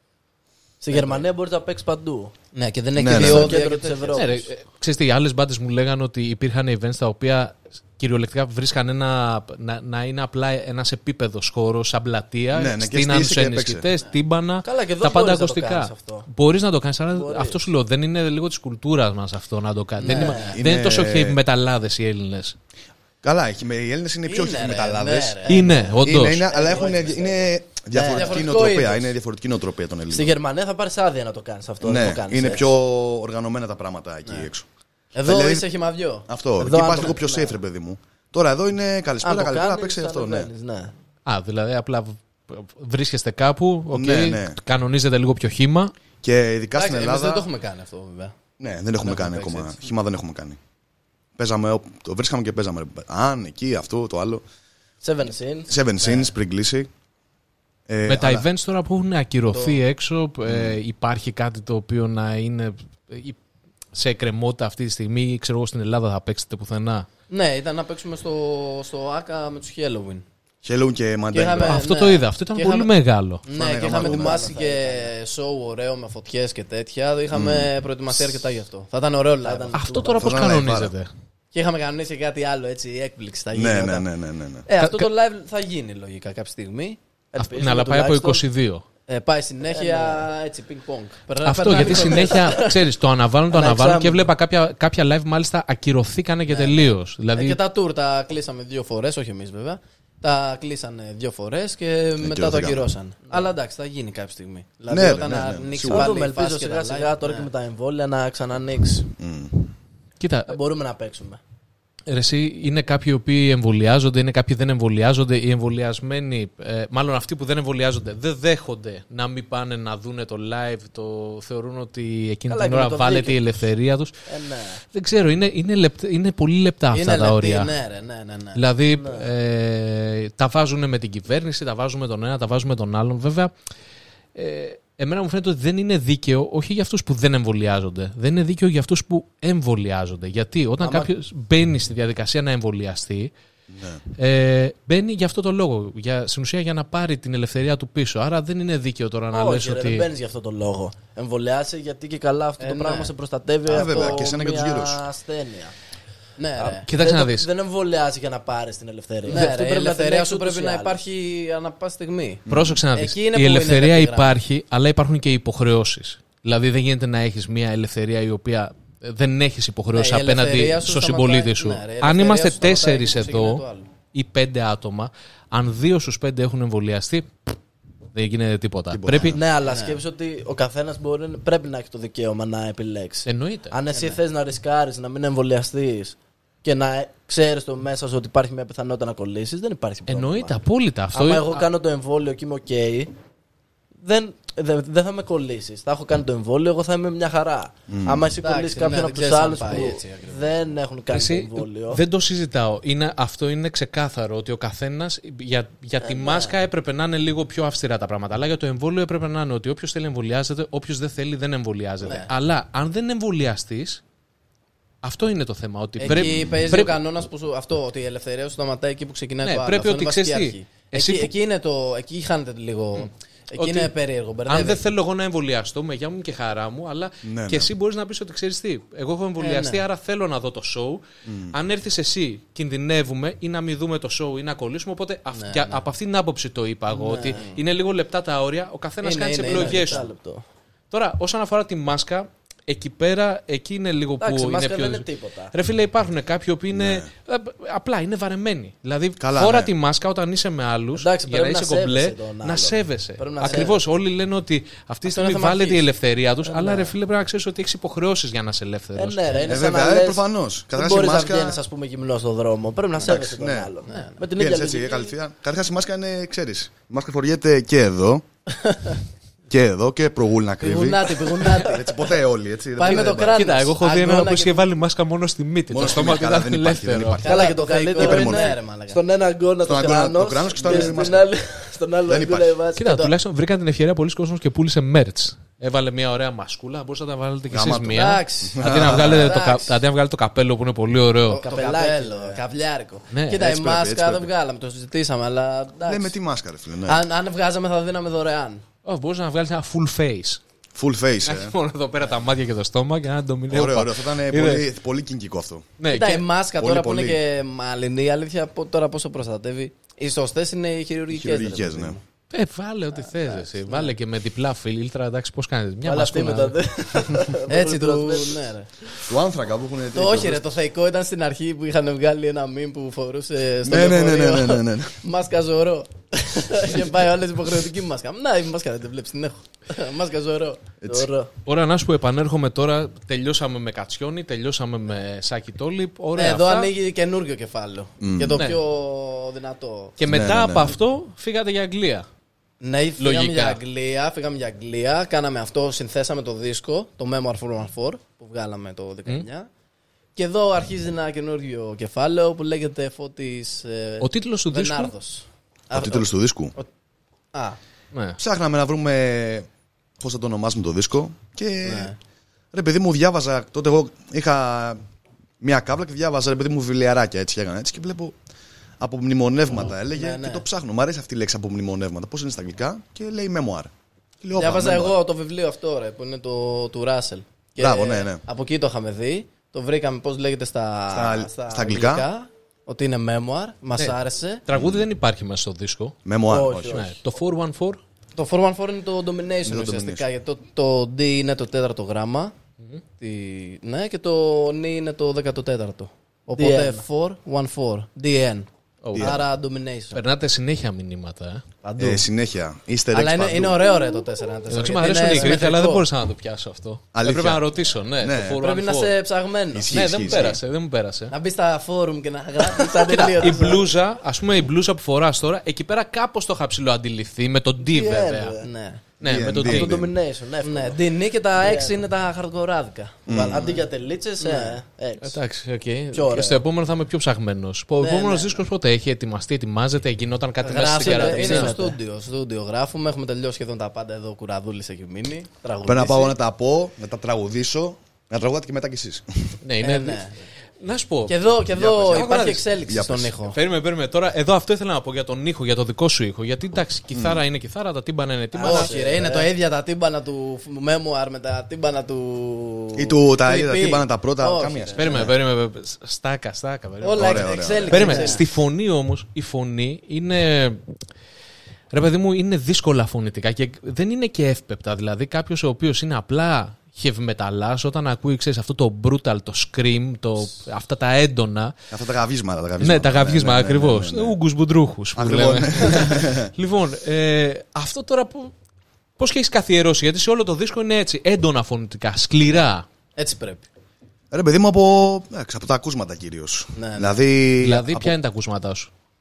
Στη Γερμανία μπορεί να παίξει παντού. Ναι, και δεν έχει ναι, ναι. διόδια Στο κέντρο και της τέτοια. Ευρώπης. Ναι, ρε, ε, ξέρεις τι, οι άλλε μπάντε μου λέγανε ότι υπήρχαν events τα οποία κυριολεκτικά βρίσκαν ένα, να, να είναι απλά ένα επίπεδο χώρο, σαν πλατεία. Ναι, ναι, και στείναν στήρισε του και ενισχυτέ, τύμπανα. Ναι. Καλά, και εδώ τα μπορείς πάντα να το κάνεις ακουστικά. αυτό. Μπορεί να το κάνει, αλλά Μπορείς. Ναι. αυτό σου λέω δεν είναι λίγο τη κουλτούρα μα αυτό να το κάνει. Δεν, είναι, δεν είναι Ναι. Είναι- τόσο heavy μεταλλάδε οι Έλληνε. Καλά, έχει, με- οι Έλληνε είναι πιο Είναι, όχι ρε, μεταλλάδε. ναι, Ε, ρε. Ναι, Είναι, όντω. Είναι, είναι, αλλά έχουν, είναι διαφορετική διαφορετικό νοοτροπία. είδος. Είναι διαφορετική νοοτροπία των Στη Ελλήνων. Γερμανία θα πάρει άδεια να το κάνει αυτό. δεν Ναι, το κάνεις είναι έτσι. Ναι. πιο οργανωμένα τα πράγματα εκεί έξω. ε. Εδώ Δηλαδή- είσαι χυμαδιό. Αυτό. Εδώ, εκεί αν πα το λίγο πιο κάνεις, ναι. safe, ρε παιδί μου. Τώρα εδώ είναι Αν καλησπέρα, το καλησπέρα, κάνεις, παίξε αυτό. Ναι. ανεβαίνεις, ναι. Α, δηλαδή απλά βρίσκεστε κάπου, οκ, Ναι, ναι. κανονίζετε λίγο πιο χήμα. Και ειδικά στην Εντάξει, εμείς Ελλάδα. δεν το έχουμε κάνει αυτό βέβαια. Ναι, δεν έχουμε κάνει παίξει ακόμα. έτσι. Χήμα δεν έχουμε κάνει. Παίζαμε, ό, το βρίσκαμε και παίζαμε. ρε. Αν, εκεί, αυτό, το άλλο. Seven Sins. Seven Sins πριν κλείσει. Ε, Με αλλά- τα events τώρα που έχουν ακυρωθεί έξω, ε, υπάρχει κάτι το οποίο να είναι ε, σε εκκρεμότητα αυτή τη στιγμή ή ξέρω εγώ στην Ελλάδα θα παίξετε πουθενά. Ναι, ήταν να παίξουμε στο, στο ΑΚΑ με του Halloween. Halloween και Mandela. είχαμε- Ε, αυτό ναι. το είδα, αυτό ήταν Και πολύ είχαμε- μεγάλο. Ναι, και είχαμε γαμάτο, ετοιμάσει και σοου ωραίο με φωτιέ και τέτοια. Είχαμε προετοιμαστεί αρκετά γι' αυτό. Θα ήταν ωραίο live. Αυτό τώρα Αυτό πώς ήταν live, κανονίζεται. Και είχαμε κανονίσει και κάτι άλλο έτσι, έκπληξη θα γίνει. Ναι, όταν- ναι, ναι, ναι, ναι, ναι. Ε, αυτό το live θα γίνει λογικά κάποια στιγμή. Αυτό- Ελπίζουμε Ναι, αλλά πάει από τουλάχιστον. 22. Ε, πάει Ε, συνέχεια ναι, έτσι ping-pong. Περνά- Αυτό περνάει ε, γιατί το- συνέχεια, ξέρεις, το αναβάλουν, το Ένα αναβάλουν και εξάμηνο. βλέπα κάποια, κάποια live μάλιστα ακυρωθήκανε και τελείω. Ε, Δηλαδή Και τα tour τα κλείσαμε δύο φορέ, όχι εμεί βέβαια. Τα κλείσανε δύο φορέ Ε, και μετά το κυρώθηκαν. ακυρώσαν. Αλλά εντάξει, θα γίνει κάποια στιγμή. Δηλαδή Ναι, ρε, όταν ναι, ναι, ανοίξει σίγουρα. Θα πάλι δούμε, η ελπίζω φάση και σιγά τα σιγά τώρα live. και με τα εμβόλια να ξανανοίξει. Mm. κοίτα, Ε, Να μπορούμε να παίξουμε. Ρε Εσύ, είναι κάποιοι οι οποίοι εμβολιάζονται, είναι κάποιοι δεν εμβολιάζονται. Οι εμβολιασμένοι, ε, μάλλον αυτοί που δεν εμβολιάζονται, δεν δέχονται να μην πάνε να δούνε το live. Το θεωρούν ότι εκείνη Καλά, την και ώρα με το βάλεται η δίκαιο. ελευθερία του. Ε, ναι. Δεν ξέρω, είναι, είναι, λεπ- είναι πολύ λεπτά αυτά Είναι τα λεπτή, όρια. Ναι, ρε, ναι, ναι, ναι. Δηλαδή, Ναι. ε, τα βάζουν με την κυβέρνηση, τα βάζουν με τον ένα, τα βάζουν με τον άλλον. Βέβαια, ε, εμένα μου φαίνεται ότι δεν είναι δίκαιο, όχι για αυτού που δεν εμβολιάζονται, δεν είναι δίκαιο για αυτού που εμβολιάζονται. Γιατί όταν κάποιο μπαίνει στη διαδικασία να εμβολιαστεί, Ναι. ε, μπαίνει για αυτό το λόγο. Για, στην ουσία για να πάρει την ελευθερία του πίσω. Άρα δεν είναι δίκαιο τώρα να λες Όχι, ρε, ότι. δεν μπαίνει γι' αυτό το λόγο. Εμβολιάσαι γιατί και καλά αυτό το ναι. πράγμα σε προστατεύει Α, από βέβαια, και εσένα και τους μια γύρω σου. ασθένεια. Ναι, ρε. Κοίταξε δεν, να το- δει. Δεν εμβολιάζει για να πάρει την ελευθερία. Ναι, Αυτή ρε, η πρέπει να την ελευθερία έχεις σου ούτως πρέπει ή να άλλως. υπάρχει ανα πάσα στιγμή. Πρόσεξε να δεις. Εκεί είναι Η που είναι ελευθερία τα πειρά. υπάρχει, αλλά υπάρχουν και οι υποχρεώσεις. Δηλαδή δεν γίνεται να έχεις μια ελευθερία η οποία Ε, Δεν έχει υποχρέωση Ναι, η απέναντι ελευθερία σου στον σταματάει- συμπολίτη σου. ναι, ρε, η ελευθερία αν σου είμαστε σταματάει τέσσερι και ξεκινάει το εδώ άλλο. ή πέντε άτομα, αν δύο στου πέντε έχουν εμβολιαστεί, δεν γίνεται τίποτα. Πρέπει. Ναι, αλλά σκέψου ότι ο καθένα πρέπει να έχει το δικαίωμα να επιλέξει. Εννοείται. Αν Ε, εσύ ναι. θες να ρισκάρει να μην εμβολιαστεί και να ξέρει το μέσα σου ότι υπάρχει μια πιθανότητα να κολλήσει, δεν υπάρχει πρόβλημα. Εννοείται, απόλυτα. Αυτό Άμα είναι- εγώ κάνω το εμβόλιο και είμαι οκ, δεν, δεν, δεν θα με κολλήσει. Θα έχω κάνει το εμβόλιο, εγώ θα είμαι μια χαρά. Άμα εσύ Εντάξει, κολλήσει ναι, κάποιον δεν από του ξέρεις αν άλλου πάει που έτσι ακριβώς. δεν έχουν κάνει Εσύ, το εμβόλιο. δεν το συζητάω. Είναι, αυτό είναι ξεκάθαρο ότι ο καθένα για, για Ε, τη ναι. μάσκα έπρεπε να είναι λίγο πιο αυστηρά τα πράγματα. Αλλά για το εμβόλιο έπρεπε να είναι ότι όποιο θέλει εμβολιάζεται, όποιο δεν θέλει δεν εμβολιάζεται. Ναι. Αλλά αν δεν εμβολιαστεί, αυτό είναι το θέμα. Ότι Εκεί πρέπει, παίζει πρέπει- ο κανόνα που σου, αυτό, ότι η ελευθερία σου σταματάει εκεί που ξεκινάει Ναι, το άλλο. πρέπει Αυτό ότι είναι βασική ξέρεις τι, αρχή. εσύ εκεί, που- εκεί, είναι το, εκεί χάνεται λίγο. Εκεί Ότι είναι περίεργο. αν δεν μπερδεύεται. θέλω εγώ να εμβολιαστώ, με γεια μου και χαρά μου, αλλά Ναι, και ναι. εσύ μπορεί να πει ότι ξέρει τι. Εγώ έχω Ε, εμβολιαστεί, ναι. άρα θέλω να δω το show. Mm. Αν έρθει εσύ, κινδυνεύουμε ή να μην δούμε το show ή να κολλήσουμε. Οπότε Ναι, αυ- και από αυτήν την άποψη το είπα εγώ, ότι είναι λίγο λεπτά τα όρια, ο καθένα Είναι, κάνει τι είναι, είναι επιλογέ αρκετά του. λεπτό. Τώρα, όσον αφορά τη μάσκα, εκεί πέρα, εκεί είναι λίγο Εντάξει, που μάσκα είναι πιο. δεν είναι δύσκολο. τίποτα. Ρε φίλε, υπάρχουν κάποιοι που είναι. ε, Απλά είναι βαρεμένοι. Δηλαδή, Ναι. Καλά, φορά ναι. τη μάσκα όταν είσαι με άλλου. Εντάξει, Για να πρέπει είσαι να κομπλέ, σέβεσαι τον να άλλον. σέβεσαι. Πρέπει να Ακριβώ. Όλοι λένε ότι αυτή τη είναι στιγμή θέμα βάλετε η αρχής. ελευθερία του, αλλά ρε φίλε, πρέπει να ξέρει ότι έχει υποχρεώσει για να είσαι ελεύθερο. ναι. Ε, ναι, ρε, είναι Ε, σαν βέβαια, να ε, λες, προφανώς. Δεν Καταρχάς η μπορεί να μάσκα- βγαίνει, α πούμε, γυμνό στον δρόμο. Πρέπει να σέβεσαι τον ναι. ε. άλλον. Με την ίδια Πήγαινε έτσι, λογική. κατευθείαν. Καταρχά η μάσκα είναι, ξέρει. Η μάσκα φοριέται και εδώ. και εδώ και προγούλ να κρύβει. Πηγουνάτη, πηγουνάτη. Έτσι, ποτέ όλοι. Έτσι, δεν Πάει με ποτέ. το κράνο. Κοίτα, εγώ έχω δει έναν που είχε βάλει μάσκα μόνο στη μύτη. Μόνο Το στη στόμα μύτη, του καλά, ήταν δεν υπάρχει, δεν ελεύθερο. υπάρχει. Καλά, Καλά, και το καϊκό καλύτερο είναι, είναι ρε μαλάκα. στον ένα αγκώνα το Στον αγκώνα το κράνος κράνος και και στο άλλο η στην μάσκα. άλλη- στον άλλο Δεν αγκώνα υπάρχει. η μάσκα. Κοίτα, τουλάχιστον βρήκαν την ευκαιρία πολλοί κόσμος και πούλησε merch. Έβαλε μια ωραία μασκούλα, μπορούσατε να βάλετε κι εσεί Γαμάτο. μια. Εντάξει. Αντί να, βγάλετε το, κα- Εντάξει. αντί να βγάλετε το καπέλο που είναι πολύ ωραίο. Το Καπελάκι, καπέλο, ε. καβλιάρικο. Ναι, Κοίτα, η έτσι πρέπει, έτσι μάσκα δεν πρέπει. βγάλαμε, το συζητήσαμε, αλλά. εντάξει. Λέμε τι μάσκα, ρε φίλε. ναι. Αν, αν βγάζαμε θα δίναμε δωρεάν. Oh, μπορούσε να βγάλει ένα full face. Full face. Να ε. έχει μόνο εδώ πέρα τα μάτια και το στόμα και να ντομινέο. Ωραίο, πα- ωραίο. Θα ήταν Είδε. πολύ, πολύ κυνκικό αυτό. Ναι, Κοίτα, η και... μάσκα Πολύ, τώρα που πολύ. είναι και μαλλινή, η αλήθεια πο- τώρα πόσο προστατεύει. Οι σωστέ είναι οι χειρουργικέ. Χειρουργικέ, ναι. Ε, βάλε ό,τι θε. ναι. Βάλε και με διπλά φίλτρα. Εντάξει, πώ κάνει. Μια Αλλά αυτή μασκούλα. μετά. δεν- Ε, Έτσι δεν του. μπορεί να ναι, ρε. Του άνθρακα που έχουν. Το όχι, ρε, το θεϊκό ήταν στην αρχή που είχαν βγάλει ένα μήνυμα που φορούσε στο Ναι, ναι, ναι, λεωφορείο. ναι, ναι, ναι, ναι. Μάσκα ζωρό. Και πάει όλε υποχρεωτική μάσκα. Να, η μάσκα δεν τη βλέπει, την έχω. Μάσκα ζωρό. Έτσι. Ζωρό. Ωραία, να σου που επανέρχομαι τώρα. Τελειώσαμε με κατσιόνι, τελειώσαμε με σάκι τόλι. Ωραία. Ναι, Εδώ αυτά. ανοίγει καινούριο κεφάλαιο. Και το Ναι. πιο δυνατό. Και μετά Ναι, ναι, από ναι. αυτό φύγατε για Αγγλία. Ναι, φύγαμε Λογικά. για Αγγλία, φύγαμε για Αγγλία, κάναμε αυτό, συνθέσαμε το δίσκο, το Memoir for 4 που βγάλαμε το 19. Και εδώ αρχίζει ένα καινούργιο κεφάλαιο που λέγεται Φώτης ε, Ο τίτλο του δίσκου. Δενάρδος. Ο τίτλο του δίσκου. Α, Ναι. Ψάχναμε να βρούμε πώ θα το ονομάσουμε το δίσκο. Και. Ρε, παιδί μου, διάβαζα. Τότε εγώ είχα μια κάβλα και διάβαζα, ρε, παιδί μου, βιβλιαράκια έτσι και έκανα έτσι. Και βλέπω από μνημονεύματα έλεγε. ναι, ναι. Και το ψάχνω. Μ' αρέσει αυτή η λέξη από μνημονεύματα. Πώ είναι στα αγγλικά. Και λέει memoir. Και λέω, «Όπα, διάβαζα memoir». εγώ το βιβλίο αυτό ρε, που είναι το του Ράσελ. Και Μπράβο, ναι, ναι. Από εκεί το είχαμε δει. Το βρήκαμε, πώ λέγεται στα, Στα- στα αγγλικά. Ότι είναι memoir, μα άρεσε. Τραγούδι δεν υπάρχει μέσα στο δίσκο. Memoir, Όχι, όχι. Ναι. Το 414. Το 414 είναι το domination ουσιαστικά. Γιατί το, το D είναι το τέταρτο γράμμα. Τη, ναι, και το N είναι το 14ο. Οπότε 414. DN. Oh. Άρα domination. Περνάτε συνέχεια μηνύματα. ε. Παντού. Ε, συνέχεια. Easter Αλλά eggs είναι, παντού. είναι ωραίο ρε το 4. να το Εντάξει, γιατί μου αρέσουν είναι οι Greek, αλλά δεν συμμετρικό. μπορούσα να το πιάσω αυτό. Αλήθεια. Πρέπει να ρωτήσω, ναι. Ναι. το 414. Πρέπει να είσαι ψαγμένο. Ισχύει. Ναι, δεν μου ισχύει. πέρασε, δεν μου πέρασε. Να μπει στα forum και να γράφει σαν βιβλίο. Η της. μπλούζα, α πούμε η μπλούζα που φορά τώρα, εκεί πέρα κάπω το είχα ψηλοαντιληφθεί με τον D βέβαια. Ναι. Ναι, με τον D&D. D. Το domination, εύκολο. Ναι, DN και τα 6 είναι τα χαρτοράδικα. Βάλα, Αντί για τελίτσε, ε, έτσι. Εντάξει, οκ. Πιο ωραία. Και στο επόμενο θα είμαι πιο ψαγμένο. Ο Ναι, επόμενο δίσκο πότε έχει ετοιμαστεί, ετοιμάζεται, γινόταν κάτι μέσα στην Γράφουμε, είναι στο καραντίνα. στούντιο, στούντιο γράφουμε, έχουμε τελειώσει σχεδόν τα πάντα εδώ, κουραδούλης έχει μείνει, Πρέπει να τραγουδίσει. πάω να τα πω, να τα τραγουδήσω. Να τραγουδάτε και μετά κι εσείς. Ναι, είναι. ναι. Να σου πω. Και εδώ, και εδώ Άκου να υπάρχει δεις. εξέλιξη Για στον πες. ήχο. Περίμενε, περίμενε. Τώρα, εδώ αυτό ήθελα να πω για τον ήχο, για το δικό σου ήχο. Γιατί εντάξει, κιθάρα είναι κιθάρα, τα τύμπανα είναι τύμπανα. Όχι, Ε. ρε, είναι το ίδια τα τύμπανα του Memoir με τα τύμπανα του. Ή του τα του είδα EP. τύμπανα τα πρώτα. Όχι, Καμία ρε. Περίμενε, περίμενε. περίμενε. Στάκα, στάκα. περίμενε. Όλα Ωραία, εξ- ωραία, εξέλιξη. Περίμενε. εξέλιξη. Στη φωνή όμω, η φωνή είναι. Ρε παιδί μου, είναι δύσκολα φωνητικά και δεν είναι και εύπεπτα. Δηλαδή, κάποιο ο οποίο είναι απλά heavy metal όταν ακούει, ξέρεις, αυτό το brutal, το scream, το, αυτά τα έντονα. Αυτά τα γαβίσματα. Τα γαβίσματα Ναι, τα γαβγίσμα ακριβώ. Ούγκου μπουντρούχου. Ακριβώς, Λοιπόν, ε, αυτό τώρα που. Πώ και έχει καθιερώσει, γιατί σε όλο το δίσκο είναι έτσι, έντονα φωνητικά, σκληρά. Έτσι πρέπει. Ρε παιδί μου από, εντάξει, από τα ακούσματα κυρίω. Ναι, ναι. Δηλαδή, Δηλαδή, από- ποια είναι τα ακούσματά σου.